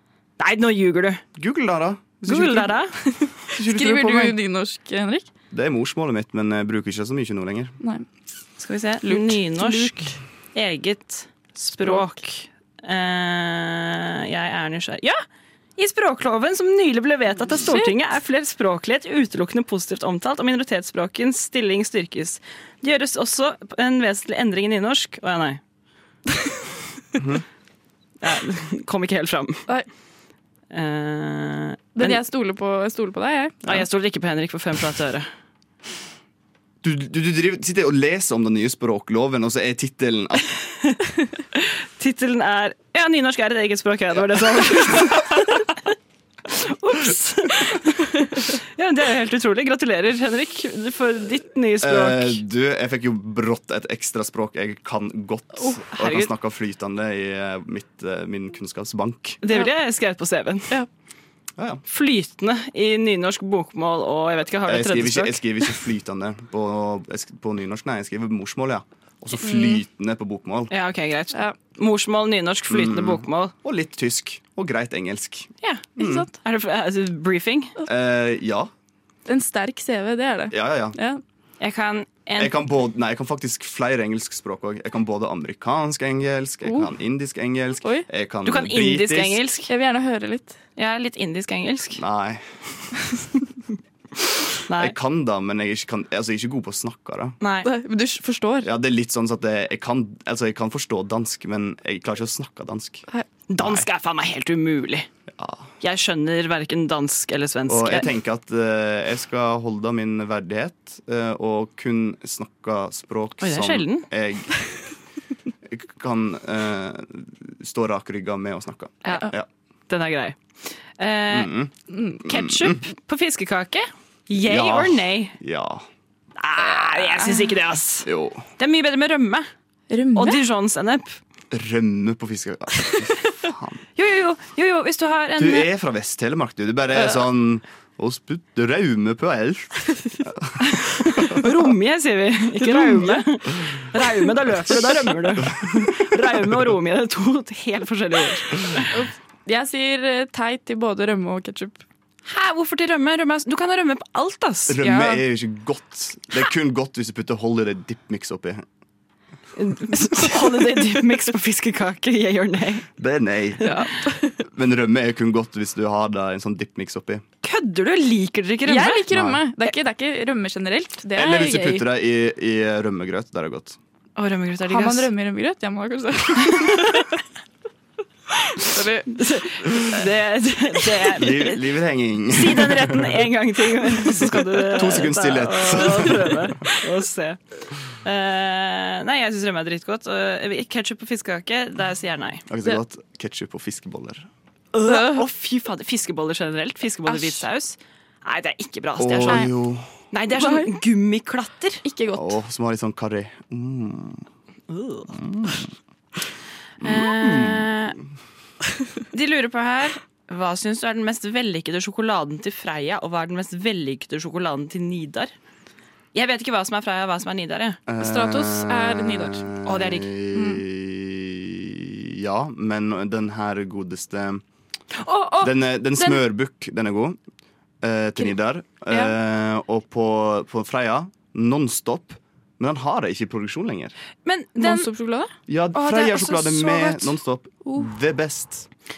Nei, nå ljuger du. Google det, da. Hvis ikke Google du deg da. tror- hvis ikke du tror Skriver på meg. du nynorsk, Henrik? Det er morsmålet mitt, men jeg bruker ikke det så mye nå lenger. Nei. Skal vi se. Nynorsk. Eget språk. Eh, jeg er nysgjerrig. Ja! I språkloven som nylig ble vedtatt av Stortinget, er flerspråklighet utelukkende positivt omtalt, og minoritetsspråkens stilling styrkes. Det gjøres også en vesentlig endring i nynorsk Å ja, nei. Jeg kom ikke helt fram. Nei. Eh, Men men, jeg stoler på, jeg stoler på deg, jeg. ja, jeg stoler ikke på Henrik for fem flate øre. Du, du, du driver, sitter og leser om den nye språkloven, og så er tittelen at Tittelen er Ja, nynorsk er et eget språk, ja. Det var det som var Ops. ja, men det er jo helt utrolig. Gratulerer, Henrik, for ditt nye eh, språk. Du, jeg fikk jo brått et ekstra språk jeg kan godt, Oh, og jeg kan herregud. snakke flytende i eh, mitt, eh, min kunnskapsbank. Det ville jeg skrevet på CV-en. Ja, ja. Flytende i nynorsk bokmål og jeg vet ikke, har du Jeg et skriver, tredje ikke, jeg språk? skriver ikke flytende på, jeg sk- på nynorsk, nei. Jeg skriver morsmål, ja. Og Mm. så flytende på bokmål. Ja, ok, greit. Ja. Morsmål, nynorsk, flytende Mm. bokmål. Og litt tysk. Og greit engelsk. Ja. Ikke Mm. sant? Er det er det briefing? Eh, ja. En sterk CV, det er det. Ja, ja, ja. Ja. Jeg kan en Jeg kan, både, nei, jeg kan faktisk flere engelskspråk òg. Jeg kan både amerikansk-engelsk, jeg kan indisk-engelsk Oi. jeg kan Oh. Du kan britisk. indisk-engelsk. Jeg vil gjerne høre litt. Jeg er litt indisk-engelsk. Nei. Nei. Jeg kan det, men jeg er ikke, kan, altså, jeg er ikke god på å snakke det. Nei. Nei, Men du forstår. Ja, det er litt sånn at jeg, jeg, kan, altså, jeg kan forstå dansk, men jeg klarer ikke å snakke dansk. Dansk er faen meg helt umulig. Jeg skjønner verken dansk eller svensk. Og jeg tenker at eh, jeg skal holde min verdighet eh, og kun snakke språk Oi, det er som sjelden. jeg kan eh, stå rakrygga med å snakke. Ja. Ja. Den er grei. Eh, Ketsjup på fiskekake? Yay Ja. or nay? Ja. Nei, jeg syns ikke det, ass. Jo. Det er mye bedre med rømme og Rømme? dijonsennep. Rømme på fiskekake. Jo, jo, jo, jo, jo, hvis du har en Du er fra Vest-Telemark, du. Det bare er sånn å spytte raume på alt. eh, Romje, sier vi. Ikke raume. Raume, da løper du, da rømmer du. Raume og romje det er to helt forskjellige ord. Jeg sier eh, teit til både rømme og ketsjup. Hæ, hvorfor til rømme? rømme? er- Du kan ha rømme på alt, ass. Rømme Ja. er jo ikke godt. Det er kun godt hvis du putter Holiday Dip Mix oppi. Holiday dip mix på fiskekake, yay or nay? Det er nei. Men rømme er kun godt hvis du har da en sånn dip mix oppi. Kødder du? Liker dere ikke rømme? Jeg liker rømme. Det er ikke, det er ikke rømme generelt. Det er Eller hvis du gøy. putter det i, i rømmegrøt. Der er det godt. Å, rømmegrøt er digg, Har ass. man rømme i rømmegrøt? Ja, man har kanskje det. Det, det, det. Liv, livrenging. Si den retten en gang til, og så skal du eh, To sekunds stillhet. ta og prøve å se. Eh, nei, jeg syns rømme er dritgodt. Ketsjup på fiskekake, der sier jeg nei. Akkurat så godt. Ketsjup og fiskeboller. Å, fy fader. Fiskeboller generelt. Fiskeboller Æsj. hvit saus. Nei, det er ikke bra. ass. Å Det er sånn, jo. nei, det er sånn Nei. gummiklatter. Ikke godt. Å, som har litt sånn karri. Eh, de lurer på her Hva syns du er den mest vellykkede sjokoladen til Freia, og hva er den mest vellykkede sjokoladen til Nidar? Jeg vet ikke hva som er Freia og hva som er Nidar. Jeg. Stratos er Nidar. Å, det er digg. Mm. Eh, Ja, men den her godeste Å, å, Den, er- den smørbukk, den er god. Eh, til Nidar. Eh, og på, på Freia, Nonstop. Men han har det ikke i produksjon lenger. men, den, Nonstop-sjokolade? Ja, er også Freia-sjokolade så med godt. Uh. Nonstop. The best.